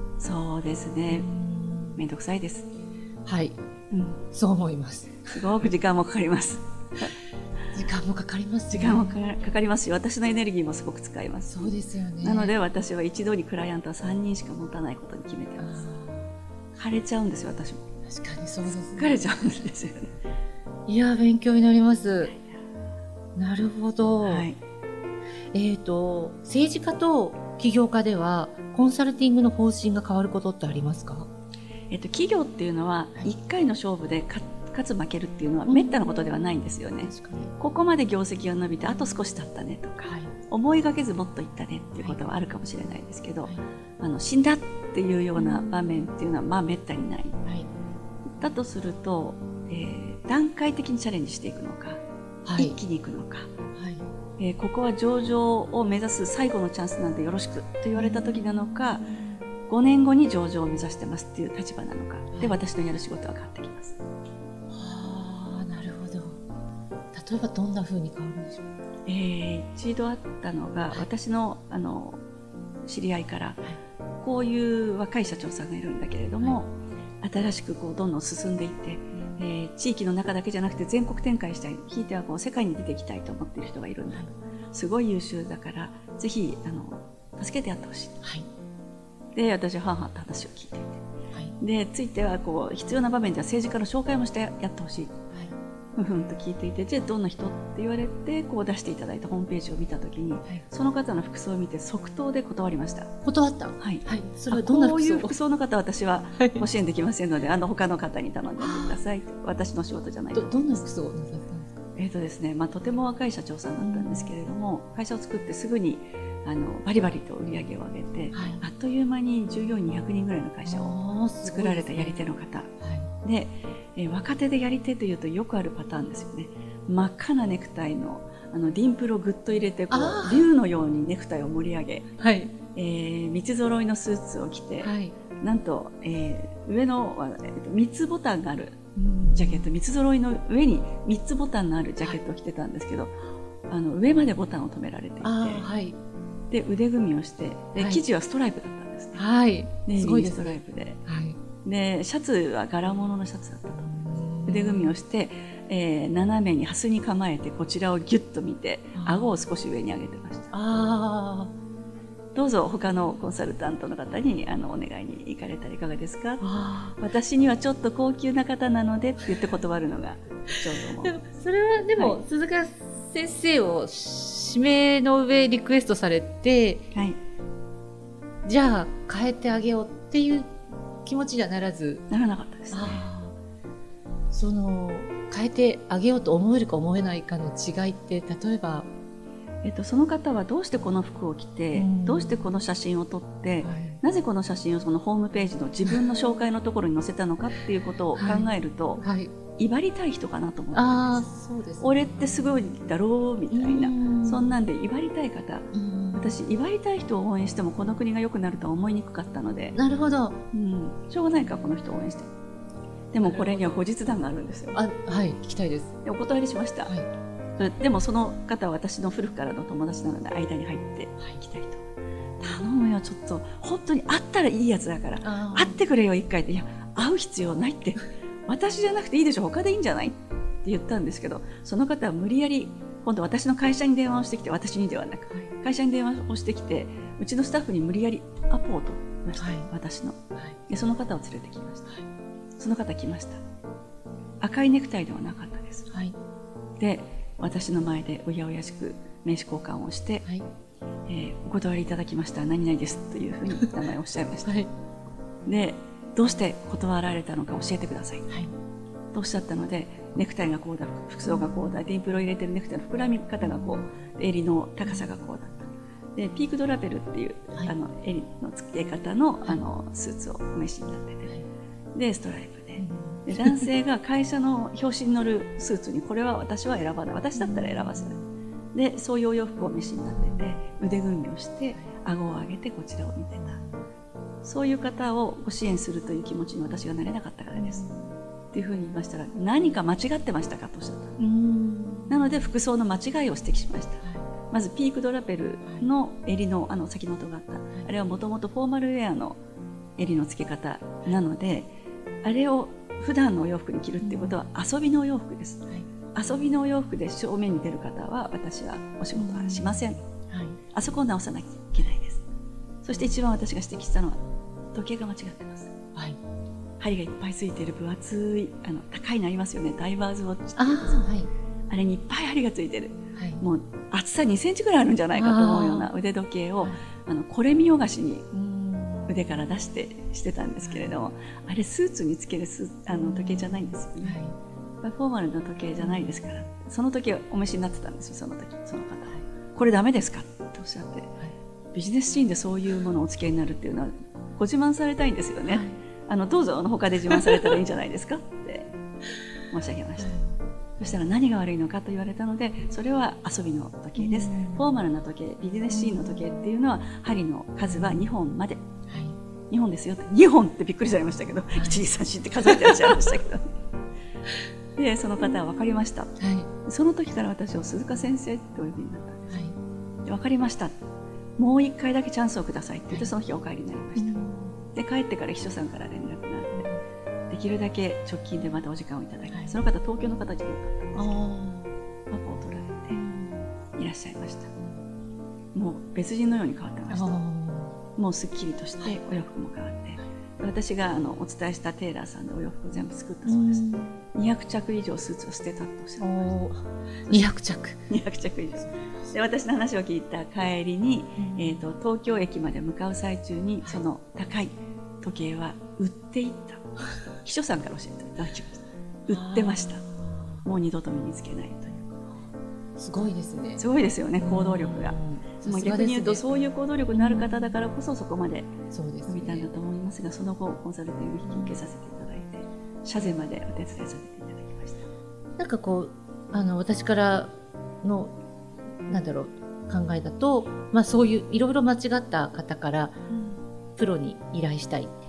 そうですね。めんどくさいです。はい。うん、そう思います。すごく時間もかかります。時間もかかります、ね、時間もかかりますし、私のエネルギーもすごく使います。そうですよね。なので私は一度にクライアントは3人しか持たないことに決めてます。枯れちゃうんですよ、私も。確かにそうです、ね。疲れちゃうんですよね。いや、勉強になります。なるほど。はい。えーと、政治家と起業家ではコンサルティングの方針が変わることってありますか？えっと、企業っていうのは1回の勝負で勝つ負けるっていうのはめったなことではないんですよね、ここまで業績が伸びてあと少し経ったねとか、はい、思いがけずもっといったねっていうことはあるかもしれないですけど、はい、あの死んだっていうような場面っていうのはまあめったにない、はい、だとすると、えー、段階的にチャレンジしていくのか、一気にいくのか、えー、ここは上場を目指す最後のチャンスなんでよろしくと言われた時なのか、5年後に上場を目指してますっていう立場なのか。で私のやる仕事は変わってきます。はあなるほど。例えばどんなふうに変わるんでしょう？えー、一度あったのが、はい、私のあの知り合いから、はい、こういう若い社長さんがいるんだけれども、はい、新しくこうどんどん進んでいって、えー、地域の中だけじゃなくて全国展開したい。ひいてはこう世界に出ていきたいと思っている人がいるんだ。とすごい優秀だからぜひあの助けてやってほしい。はい。で私は母と話を聞いていて、はい、でついてはこう必要な場面では政治家の紹介もしてやってほしい、ふ、はい、ふんと聞いていてじゃあどんな人って言われてこう出していただいたホームページを見た時に、はい、その方の服装を見て即答で断りました。断った？はい、はい、それはどんなこういう服装の方私はご支援できませんので、あの他の方に頼んでください私の仕事じゃないどどんな服装をなさったんですか？えーとですねまあ、とても若い社長さんだったんですけれども、会社を作ってすぐにあのバリバリと売り上げを上げて、はい、あっという間に従業員200人ぐらいの会社を作られたやり手の方で、ねえー、若手でやり手というとよくあるパターンですよね。真っ赤なネクタイのあのディンプルをぐっと入れてこう竜のようにネクタイを盛り上げ、はい。えー、三つ揃いのスーツを着て、はい、なんと、えー、上の、えー、3つボタンがあるジャケット。3つ揃いの上に3つボタンのあるジャケットを着てたんですけど、はい、あの上までボタンを止められていて、はい、で腕組みをしてで、生地はストライプだったんですね。はい、すごいストライプで、はい、でシャツは柄物のシャツだったと。腕組みをして、えー、斜めに蓮に構えてこちらをギュッと見て顎を少し上に上げてました。あどうぞ他のコンサルタントの方にあのお願いに行かれたらいかがですか？私にはちょっと高級な方なのでって言って断るのがちょうど思う。それはでも、はい、鈴鹿先生を指名の上リクエストされて、はい、じゃあ変えてあげようっていう気持ちにはならず。ならなかったですね。その変えてあげようと思えるか思えないかの違いって例えばえっと、その方はどうしてこの服を着て、うん、どうしてこの写真を撮って、はい、なぜこの写真をそのホームページの自分の紹介のところに載せたのかっていうことを考えると、はい。はい、威張りたい人かなと思ってますそうです、ね、俺ってすごいだろうみたいなそんなんで威張りたい方。私威張りたい人を応援してもこの国が良くなるとは思いにくかったので。なるほど、うん、しょうがないかこの人を応援して。でもこれには後日談があるんですよ。あはい。聞きたいです。お断りしました、はい、でもその方は私の古くからの友達なので間に入って行きたいと、頼むよちょっと。本当に会ったらいいやつだから。会ってくれよ一回っていや会う必要ないって。私じゃなくていいでしょ他でいいんじゃない？って言ったんですけどその方は無理やり今度私の会社に電話をしてきて私にではなく、はい、会社に電話をしてきてうちのスタッフに無理やりアポを取りました、はい、私の、はい、でその方を連れてきました、その方来ました。赤いネクタイではなかったです、で私の前でおやおやしく名刺交換をして、はい。えー、お断りいただきました。何々ですというふうに名前をおっしゃいました、でどうして断られたのか教えてください、はい、とおっしゃったのでネクタイがこうだ服装がこうだディンプルを入れてるネクタイの膨らみ方がこう襟の高さがこうだった。でピークドラベルっていう、はい、あの襟の付け方のあのスーツをお召しになってて、はい、でストライプ男性が会社の表紙に載るスーツにこれは私は選ばない。私だったら選ばせない。でそういうお洋服をお召しになってて腕組みをして顎を上げてこちらを見てた。そういう方をご支援するという気持ちに私がなれなかったからです。っていうふうに言いましたら何か間違ってましたかとおっしゃった。なので服装の間違いを指摘しました、はい、まずピークドラベルの襟のあの先のとがあった、はい、あれはもともとフォーマルウェアの襟の付け方なので、あれを普段のお洋服に着るっていうことは遊びのお洋服です、はい、遊びのお洋服で正面に出る方は私はお仕事はしません、あそこを直さなきゃいけないです。そして一番私が指摘したのは時計が間違ってます。はい。針がいっぱいついている分厚いあの高いのありますよね。ダイバーズウォッチあ,、はい、あれにいっぱい針がついてる。はい。もう厚さ2センチぐらいあるんじゃないかと思うような腕時計をはい。あのこれ見よがしにうん腕から出してしてたんですけれども、あれスーツにつけるスあの時計じゃないんですよね、はい。フォーマルな時計じゃないですからその時お召しになってたんですよその時その方。これダメですかっておっしゃって。ビジネスシーンでそういうものをお付けになるっていうのはご自慢されたいんですよね、はい。あのどうぞあの他で自慢されたらいいんじゃないですかって。申し上げました、そしたら何が悪いのかと言われたのでそれは遊びの時計です、うん。フォーマルな時計ビジネスシーンの時計っていうのは針の数は2本まで。はい2本ですよって2本ってびっくりされましたけど、1234って数えてらっしゃいましたけど。でその方は分かりました。はい。その時から私を鈴鹿先生ってお呼びになったんです。はい。で分かりました。もう1回だけチャンスをくださいって言ってその日お帰りになりました、で帰ってから秘書さんから連絡があってできるだけ直近でまたお時間をいただき、はい。その方東京の方じゃなかったんです。けどあパパを取られていらっしゃいました。もう別人のように変わってました。あもうすっきりとしてお洋服も変わって、私があのお伝えしたテーラーさんでお洋服を全部作ったそうです、200着以上スーツを捨てたっておっしゃってお200着200着以上。で私の話を聞いた帰りに、えー、と東京駅まで向かう最中にその高い時計は売っていった。秘書さんから教えていただきました売ってました。もう二度と身につけないとすごいですね。すごいですよね行動力が、うんまあ、逆に言うとそういう行動力のある方だからこそそこまでそうです伸びたんだねと思いますがその後コンサルティング引き受けさせていただいて社税までお手伝いさせていただきました。なんかこうあの私からのなんだろう考えだと、まあ、そういういろいろ間違った方からプロに依頼したい。